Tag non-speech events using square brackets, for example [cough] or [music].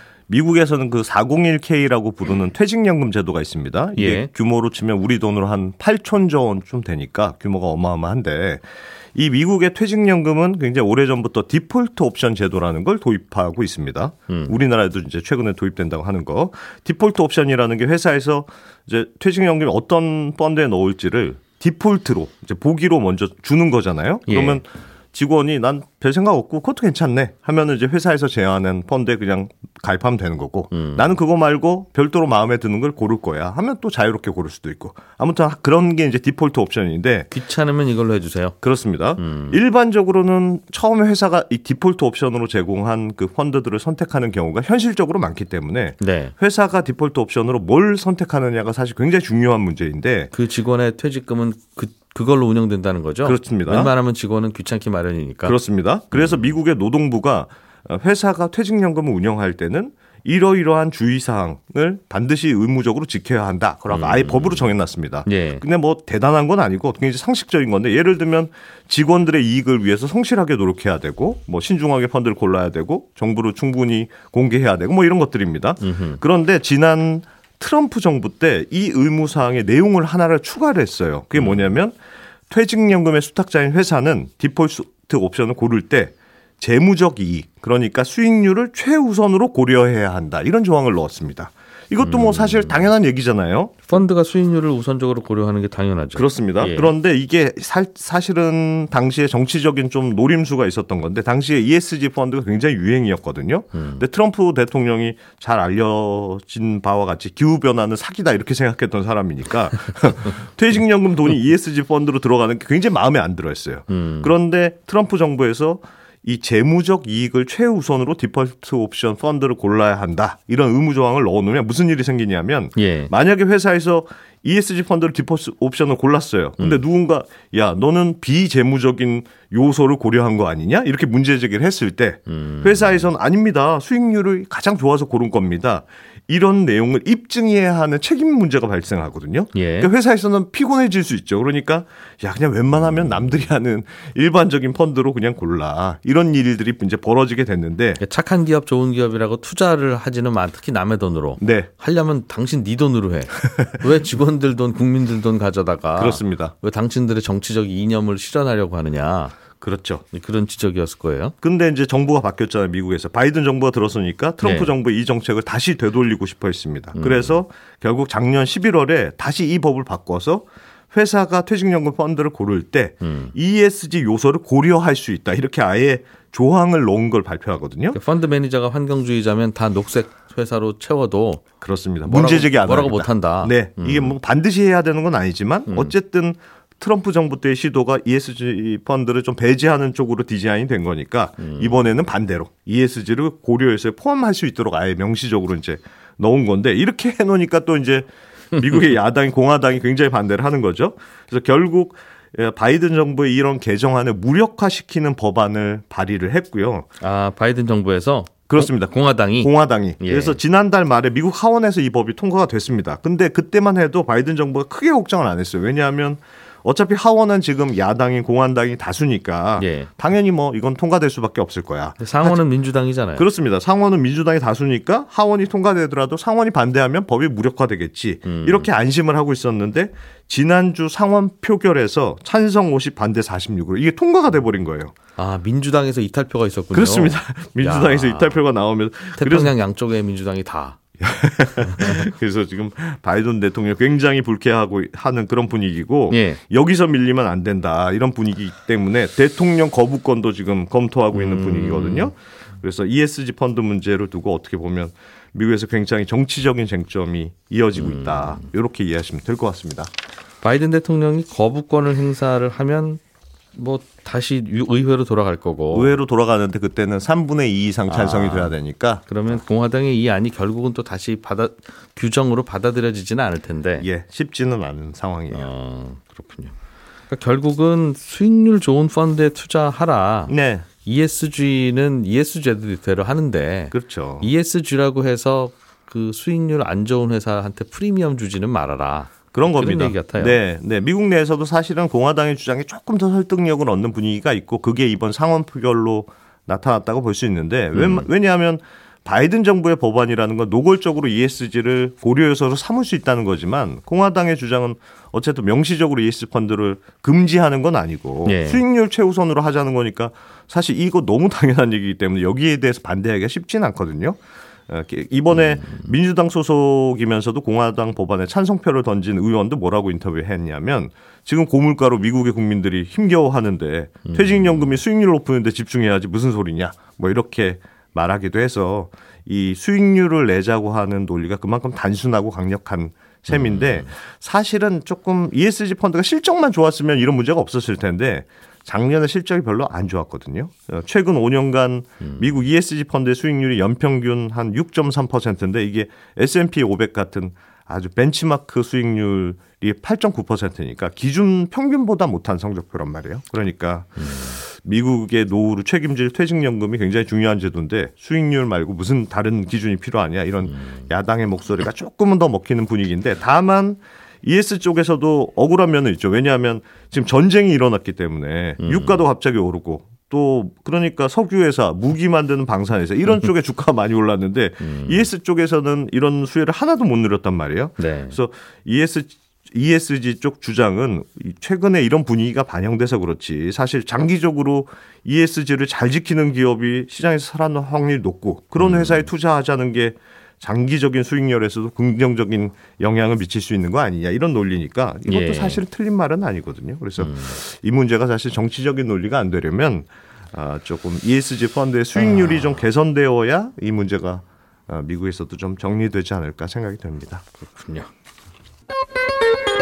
미국에서는 그 401k라고 부르는 퇴직연금 제도가 있습니다. 이게 예. 규모로 치면 우리 돈으로 한 8천조 원쯤 되니까 규모가 어마어마한데 이 미국의 퇴직연금은 굉장히 오래전부터 디폴트 옵션 제도라는 걸 도입하고 있습니다. 우리나라에도 이제 최근에 도입된다고 하는 거. 디폴트 옵션이라는 게 회사에서 이제 퇴직연금이 어떤 펀드에 넣을지를 디폴트로 이제 보기로 먼저 주는 거잖아요. 예. 그러면 직원이 난 별 생각 없고 그것도 괜찮네 하면은 이제 회사에서 제안한 펀드에 그냥 가입하면 되는 거고 나는 그거 말고 별도로 마음에 드는 걸 고를 거야 하면 또 자유롭게 고를 수도 있고 아무튼 그런 게 이제 디폴트 옵션인데 귀찮으면 이걸로 해주세요. 그렇습니다. 일반적으로는 처음에 회사가 이 디폴트 옵션으로 제공한 그 펀드들을 선택하는 경우가 현실적으로 많기 때문에 네. 회사가 디폴트 옵션으로 뭘 선택하느냐가 사실 굉장히 중요한 문제인데 그 직원의 퇴직금은 그 그걸로 운영된다는 거죠. 그렇습니다. 웬만하면 직원은 귀찮기 마련이니까. 그렇습니다. 그래서 미국의 노동부가 회사가 퇴직연금을 운영할 때는 이러이러한 주의사항을 반드시 의무적으로 지켜야 한다. 그러고 아예 법으로 정해놨습니다. 예. 근데 뭐 대단한 건 아니고 굉장히 상식적인 건데 예를 들면 직원들의 이익을 위해서 성실하게 노력해야 되고 뭐 신중하게 펀드를 골라야 되고 정부를 충분히 공개해야 되고 뭐 이런 것들입니다. 그런데 지난 트럼프 정부 때 이 의무 사항의 내용을 하나를 추가를 했어요. 그게 뭐냐면 퇴직연금의 수탁자인 회사는 디폴트 옵션을 고를 때 재무적 이익, 그러니까 수익률을 최우선으로 고려해야 한다. 이런 조항을 넣었습니다. 이것도 뭐 사실 당연한 얘기잖아요. 펀드가 수익률을 우선적으로 고려하는 게 당연하죠. 그렇습니다. 예. 그런데 이게 사, 사실은 당시에 정치적인 좀 노림수가 있었던 건데 당시에 ESG 펀드가 굉장히 유행이었거든요. 근데 트럼프 대통령이 잘 알려진 바와 같이 기후 변화는 사기다 이렇게 생각했던 사람이니까 [laughs] 퇴직연금 돈이 ESG 펀드로 들어가는 게 굉장히 마음에 안 들어했어요. 그런데 트럼프 정부에서 이 재무적 이익을 최우선으로 디폴트 옵션 펀드를 골라야 한다. 이런 의무 조항을 넣어 놓으면 무슨 일이 생기냐면 예. 만약에 회사에서 ESG 펀드를 디폴트 옵션을 골랐어요. 근데 누군가 야 너는 비재무적인 요소를 고려한 거 아니냐 이렇게 문제 제기를 했을 때 회사에서는 아닙니다. 수익률을 가장 좋아서 고른 겁니다. 이런 내용을 입증해야 하는 책임 문제가 발생하거든요. 예. 그러니까 회사에서는 피곤해질 수 있죠. 그러니까 야 그냥 웬만하면 남들이 하는 일반적인 펀드로 그냥 골라 이런 일들이 이제 벌어지게 됐는데 착한 기업, 좋은 기업이라고 투자를 하지는 마. 특히 남의 돈으로. 네 하려면 당신 네 돈으로 해. 왜 직원들 돈, 국민들 돈 가져다가 그렇습니다. 왜 당신들의 정치적 이념을 실현하려고 하느냐. 그렇죠. 그런 지적이었을 거예요. 근데 이제 정부가 바뀌었잖아요, 미국에서. 바이든 정부가 들어서니까 트럼프 네. 정부 이 정책을 다시 되돌리고 싶어 했습니다. 그래서 결국 작년 11월에 다시 이 법을 바꿔서 회사가 퇴직연금 펀드를 고를 때 ESG 요소를 고려할 수 있다. 이렇게 아예 조항을 넣은 걸 발표하거든요. 그러니까 펀드 매니저가 환경주의자면 다 녹색 회사로 채워도 그렇습니다. 뭐라고- 문제 제기 안 뭐라고. 못한다. 네, 이게 뭐 반드시 해야 되는 건 아니지만 어쨌든 트럼프 정부 때의 시도가 ESG 펀드를 좀 배제하는 쪽으로 디자인이 된 거니까 이번에는 반대로 ESG를 고려해서 포함할 수 있도록 아예 명시적으로 이제 넣은 건데 이렇게 해놓으니까 또 이제 미국의 [laughs] 야당 공화당이 굉장히 반대를 하는 거죠. 그래서 결국 예, 바이든 정부의 이런 개정안을 무력화시키는 법안을 발의를 했고요. 아 바이든 정부에서 그렇습니다. 공화당이 공화당이. 예. 그래서 지난달 말에 미국 하원에서 이 법이 통과가 됐습니다. 근데 그때만 해도 바이든 정부가 크게 걱정을 안 했어요. 왜냐하면 어차피 하원은 지금 야당인 공화당이 다수니까 예. 당연히 뭐 이건 통과될 수밖에 없을 거야. 상원은 민주당이잖아요. 그렇습니다. 상원은 민주당이 다수니까 하원이 통과되더라도 상원이 반대하면 법이 무력화되겠지. 음. 이렇게 안심을 하고 있었는데 지난주 상원 표결에서 찬성 50 반대 46으로 이게 통과가 돼 버린 거예요. 아 민주당에서 이탈표가 있었군요. 그렇습니다. [laughs] 민주당에서 야. 이탈표가 나오면 태평양 양쪽의 민주당이 다. [laughs] 그래서 지금 바이든 대통령 굉장히 불쾌하고 하는 그런 분위기고 예. 여기서 밀리면 안 된다 이런 분위기 때문에 대통령 거부권도 지금 검토하고 있는 음. 분위기거든요. 그래서 ESG 펀드 문제를 두고 어떻게 보면 미국에서 굉장히 정치적인 쟁점이 이어지고 음. 있다 이렇게 이해하시면 될 것 같습니다. 바이든 대통령이 거부권을 행사를 하면 뭐 다시 유- 의회로 돌아갈 거고. 의회로 돌아가는데 그때는 3분의 2 이상 찬성이 아. 돼야 되니까 그러면 공화당의 이 안이 결국은 또 다시 받아 규정으로 받아들여지지는 않을 텐데. 예 쉽지는 않은 상황이에요. 어, 그렇군요. 그러니까 결국은 수익률 좋은 펀드에 투자하라. 네 ESG는 ESG대로 하는데 그렇죠. ESG라고 해서 그 수익률 안 좋은 회사한테 프리미엄 주지는 말아라. 그런 그런 겁니다. 얘기 같아요. 네, 네. 미국 내에서도 사실은 공화당의 주장에 조금 더 설득력을 얻는 분위기가 있고 그게 이번 상원 표결로 나타났다고 볼 수 있는데 왜, 음. 왜냐하면 바이든 정부의 법안이라는 건 노골적으로 ESG를 고려 요소로 삼을 수 있다는 거지만 공화당의 주장은 어쨌든 명시적으로 ESG 펀드를 금지하는 건 아니고 예. 수익률 최우선으로 하자는 거니까 사실 이거 너무 [laughs] 당연한 얘기이기 때문에 여기에 대해서 반대하기가 쉽지는 않거든요. 어, 이번에 민주당 소속이면서도 공화당 법안에 찬성표를 던진 의원도 뭐라고 인터뷰했냐면 지금 고물가로 미국의 국민들이 힘겨워하는데 퇴직연금이 수익률 높이는데 집중해야지 무슨 소리냐? 뭐 이렇게 말하기도 해서 이 수익률을 내자고 하는 논리가 그만큼 단순하고 강력한 셈인데 사실은 조금 ESG 펀드가 실적만 좋았으면 이런 문제가 없었을 텐데 작년에 실적이 별로 안 좋았거든요. 어, 최근 5년간 미국 ESG 펀드의 수익률이 연평균 한 6.3%인데 이게 S&P 500 같은 아주 벤치마크 수익률이 8.9%니까 기준 평균보다 못한 성적표란 말이에요. 그러니까 미국의 노후를 책임질 퇴직연금이 굉장히 중요한 제도인데 수익률 말고 무슨 다른 기준이 필요하냐 이런 야당의 목소리가 조금은 더 먹히는 분위기인데 다만 ES 쪽에서도 억울한 면은 있죠. 왜냐하면 지금 전쟁이 일어났기 때문에 유가도 갑자기 오르고 또 그러니까 석유 회사, 무기 만드는 방산 회사 이런 쪽에 [laughs] 주가가 많이 올랐는데 ES 쪽에서는 이런 수혜를 하나도 못 누렸단 말이에요. 네. 그래서 ES ESG 쪽 주장은 이 최근에 이런 분위기가 반영돼서 그렇지 사실 장기적으로 ESG를 잘 지키는 기업이 시장에서 살아남을 확률이 높고 그런 회사에 투자하자는 게 장기적인 수익률에서도 긍정적인 영향을 미칠 수 있는 거 아니냐 이런 논리니까 이것도 예. 사실은 틀린 말은 아니거든요. 그래서 이 문제가 사실 정치적인 논리가 안 되려면 아, 조금 ESG 펀드의 수익률이 좀 개선되어야 이 문제가 아, 미국에서도 좀 정리되지 않을까 생각이 됩니다. 그렇군요.